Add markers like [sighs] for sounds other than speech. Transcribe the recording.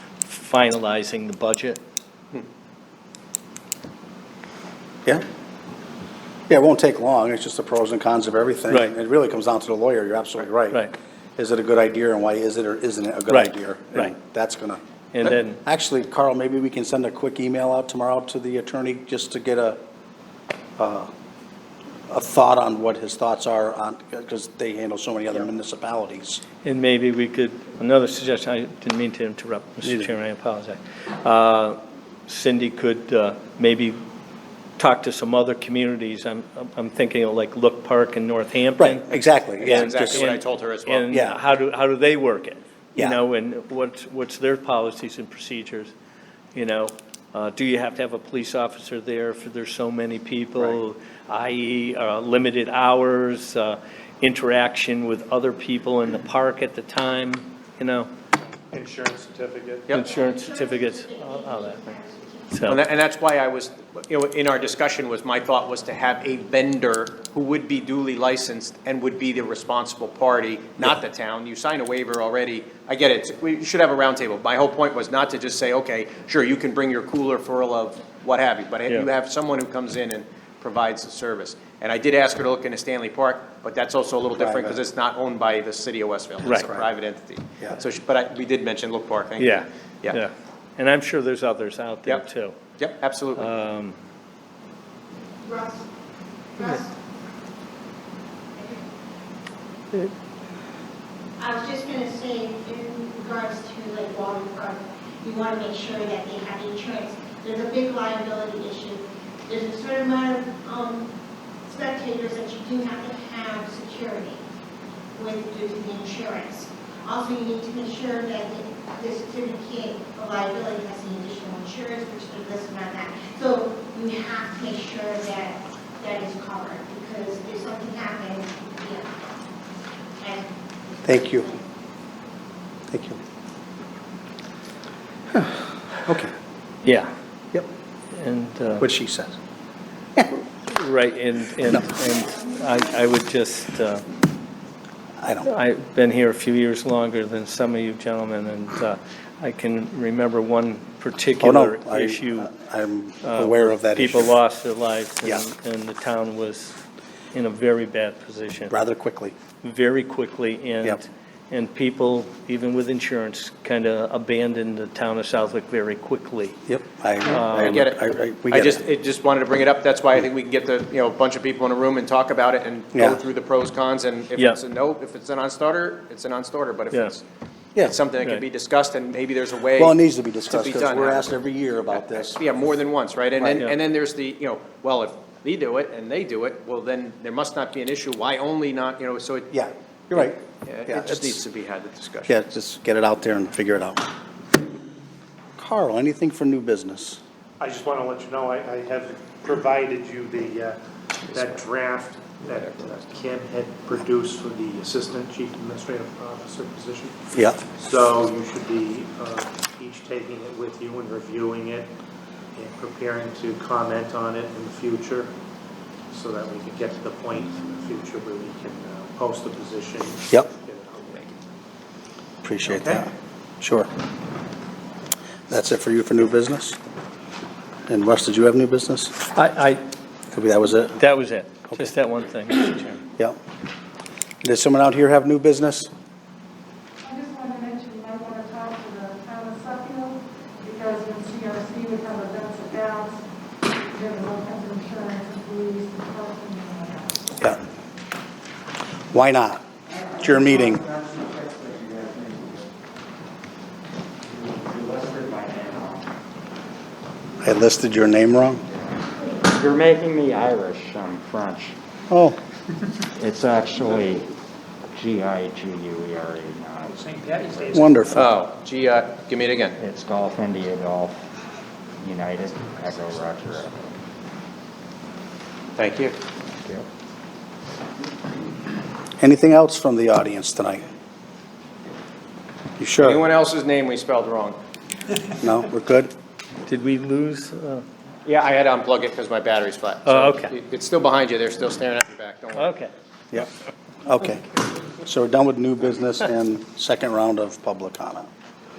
finalizing the budget. Yeah. Yeah, it won't take long, it's just the pros and cons of everything. Right. It really comes down to the lawyer, you're absolutely right. Right. Is it a good idea, and why is it or isn't it a good Right, idea? And right. That's gonna. And then- Actually, Carl, maybe we can send a quick email out tomorrow to the attorney, just to get a, uh, a, a thought on what his thoughts are on, because they handle so many other municipalities. And maybe we could, another suggestion, I didn't mean to interrupt, Mr. Chairman, I apologize. Uh, Cindy could uh, maybe talk to some other communities. I'm, I'm thinking of like Look Park in Northampton. Right, exactly, yeah. And- exactly what I told her as well. And Yeah. how do, how do they work it? You Yeah. know, and what's, what's their policies and procedures? You know, uh, do you have to have a police officer there if there's so many people? I.e., uh, limited hours, uh, interaction with other people in the park at the time, you know? Insurance certificate. Yep. Insurance certificates, all all that. And So, that- and that's why I was, you know, in our discussion was, my thought was to have a vendor who would be duly licensed and would be the responsible party, not the town. You sign a waiver already. I get it. We should have a roundtable. My whole point was not to just say, okay, sure, you can bring your cooler full of what have you, but you Yeah. have someone who comes in and provides the service. And I did ask her to look into Stanley Park, but that's also a little different because Private. it's not owned by the city of Westville. It's a Right. private entity. Yeah. So, she- but I, we did mention Look Park, thank you. yeah. Yeah. And I'm sure there's others out there, Yep. too. Yep, absolutely. Uh, Russ, Russ. I was just gonna say, in regards to like waterfront, you wanna make sure that they have insurance. There's a big liability issue. There's a certain amount of, um, spectators that you do have to have security with, due to the insurance. Also, you need to make sure that the- the certificate of liability has the additional insurance, which they're listed on that. So you have to make sure that that is covered, because if something happens, yeah. And Thank you. Thank you. [sighs] Okay, Yeah. yep, And. uh, what she says. Right, and, and, and I, I would just, uh, I don't. I've been here a few years longer than some of you gentlemen, and, uh, I can remember one Oh, no, particular I- issue. I'm uh, aware of that People issue lost their lives, and, Yeah. and the town was in a very bad position, rather quickly. very quickly, Yep. and, and people, even with insurance, kind of abandoned the town of Southwick very quickly. Yep, I, Um, I get it. I- I- We I get just, it. it just wanted to bring it up. That's why I think we can get the, you know, a bunch of people in a room and talk about it and go Yeah. through the pros, cons, and if Yeah. it's a no, if it's a non-starter, it's a non-starter, but if Yeah. it's Yeah. it's something that can be Right. discussed and maybe there's a way. Well, it needs to be discussed because done. we're asked every year about this. Yeah, more than once, right? And then, Right. and then there's the, you know, well, if they do it and they do it, well, then there must not be an issue. Why only not, you know, so it. Yeah, you're right. Yeah, Yeah, It it's- just needs to be had, the discussion. Yeah, just get it out there and figure it out. Carl, anything for new business? I just want to let you know, I, I have provided you the, uh, that draft that uh, Kim had produced for the Assistant Chief Administrative Officer position. Yeah, So you should be uh, each taking it with you and reviewing it and preparing to comment on it in the future so that we can get to the point in the future where we can uh, post the position. Yep. Get it out there. appreciate Okay. that. Sure. That's it for you for new business? And Russ, did you have new business? I, I, Could be that was it? that was it, just that one thing, Mr. Chairman. Yeah. Does someone out here have new business? I just want to mention, you might want to talk to the town of Suffield, because in CRC, we have events and gals, we have all kinds of insurance, and police, and health, and all that. Yeah. Why not? It's your meeting. I listed your name wrong? You're making me Irish, I'm French. Oh, It's actually G-I-G-U-E-R-E, E not, wonderful. Oh, gee, uh, give me it again. it's Golf India Golf United Echo Roger Echo. Thank you. Anything else from the audience tonight? You sure? Anyone else's name we spelled wrong? No, we're good? Did we lose, uh, Yeah, I had to unplug it because my battery's flat. Oh, So okay. it- It's still behind you. They're still staring at your back. Don't worry. okay. Yep. Okay. So we're done with new business and second round of public comment.